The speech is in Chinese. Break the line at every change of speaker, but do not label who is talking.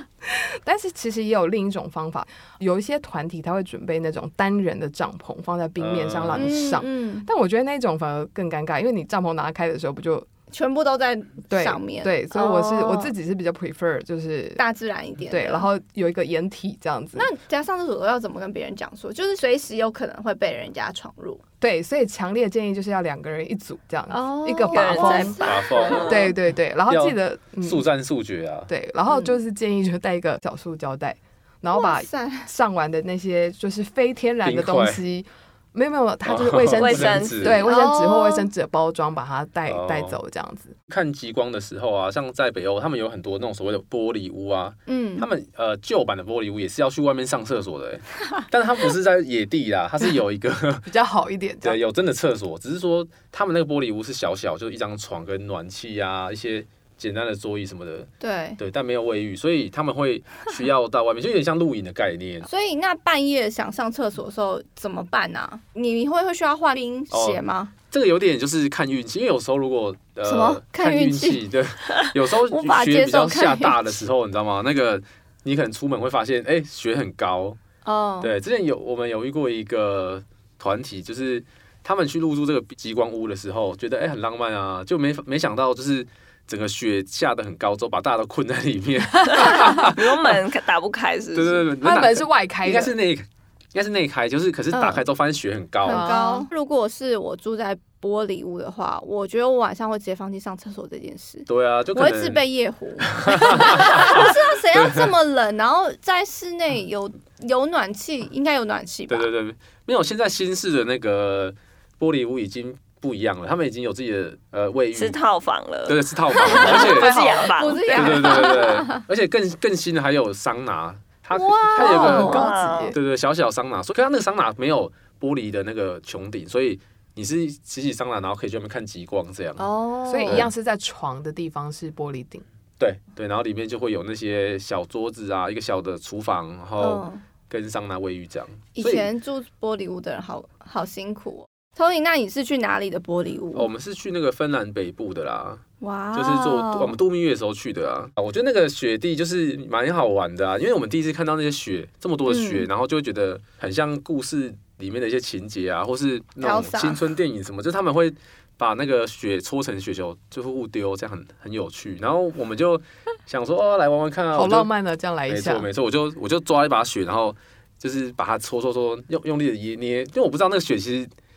但是其实也有另一种方法，有一些团体他会准备那种单人的帐篷放在冰面上让你上。
嗯，
但我觉得那种反而更尴尬，因为你帐篷拿开的时候不就
全部都在
对
上面，
对，所以我是、
哦
我自己是比较 prefer 就是
大自然一点的。
对，然后有一个掩体这样子。
那加上厕所要怎么跟别人讲说，就是随时有可能会被人家闯入。
对，所以强烈建议就是要两个人一组这样子，
哦
嗯一个把
一个人
风，
在
打风，
对对对，然后
要
记得、嗯
速战速决啊，
对，然后就是建议就带一个小塑胶袋，然后
嗯
把
哇塞，
上完的那些就是非天然的
冰块哦
东西，没有没有，它就是卫生
卫
纸，
生
纸
对卫生纸或
哦
卫生纸的包装，把它带
哦
带走这样子。
看极光的时候啊，像在北欧，他们有很多那种所谓的玻璃屋啊，
嗯
他，们呃旧版的玻璃屋也是要去外面上厕所的、欸，但是它不是在野地啦，它是有一个
比较好一点，这
对
样
有真的厕所，只是说他们那个玻璃屋是小小，就是一张床跟暖气啊，一些简单的桌椅什么的，
对。
对，但没有卫浴，所以他们会需要到外面，就有点像露营的概念。
所以那半夜想上厕所的时候怎么办啊？你会会需要换冰鞋吗？
这个有点就是看运气，因为有时候如果呃
什么看
看运
运气
气，对，有时候
无法
雪
接
比较
受看
下
运
大的时候，你知道吗？那个你可能出门会发现，哎、雪很高。
哦，
对，之前有我们有遇过一个团体，就是他们去入住这个极光屋的时候，觉得哎、很浪漫啊，就没没想到就是整个雪下得很高之后，把大家都困在里 面。
比如门打不开，
对
是不
哦对
是？
对对，
它
那
门是外开
应
的
该，是内应该是内开，就是可是
嗯
打开之后发现雪很高。
很
嗯
高。如果是我住在玻璃屋的话，我觉得我晚上会直接放弃上厕所这件事。
对啊，就
我
可
会
能
自备夜 壶，不是啊，谁要这么冷？然后在室内有有暖气，应该有暖气吧？
对对对，没有。现在新式的那个玻璃屋已经不一样了，他们已经有自己的呃卫浴，
是套房了，
对，是套房， 而且
不是洋房，
不是
对
呀，
对对对对，而且更更新的还有桑拿，它
哇哦
它有
很
个
高级耶。
对对小小桑拿，所以可是它那个桑拿没有玻璃的那个穹顶，所以你是洗洗桑拿，然后可以去外面看极光这样。
哦，
所以
嗯
一样是在床的地方是玻璃顶，
对对，然后里面就会有那些小桌子啊，一个小的厨房，然
哦
后
嗯，
跟桑拿卫浴这样。
以
所以
前住玻璃屋的人好好辛苦、哦。Tony，那你是去哪里的玻璃
哦我
屋？
们是去那个芬兰北部的啦，
哇哦，
就是做我们度蜜月的时候去的啊。啊我觉得那个雪地就是蛮好玩的啊，因为我们第一次看到那些雪，这么多的雪，
嗯
然后就会觉得很像故事里面的一些情节啊，或是那
潇
种
洒
青春电影什么，就是他们会。把那个雪搓成雪球，就是互丢，这样很很有趣。然后我们就想说，哦，来玩玩看啊，
好
我就
浪漫哦的，这样来一
没
下
错。没错，我就我就抓一把雪，然后就是把它搓搓搓，用用力的捏捏，因为我不知道那个雪其实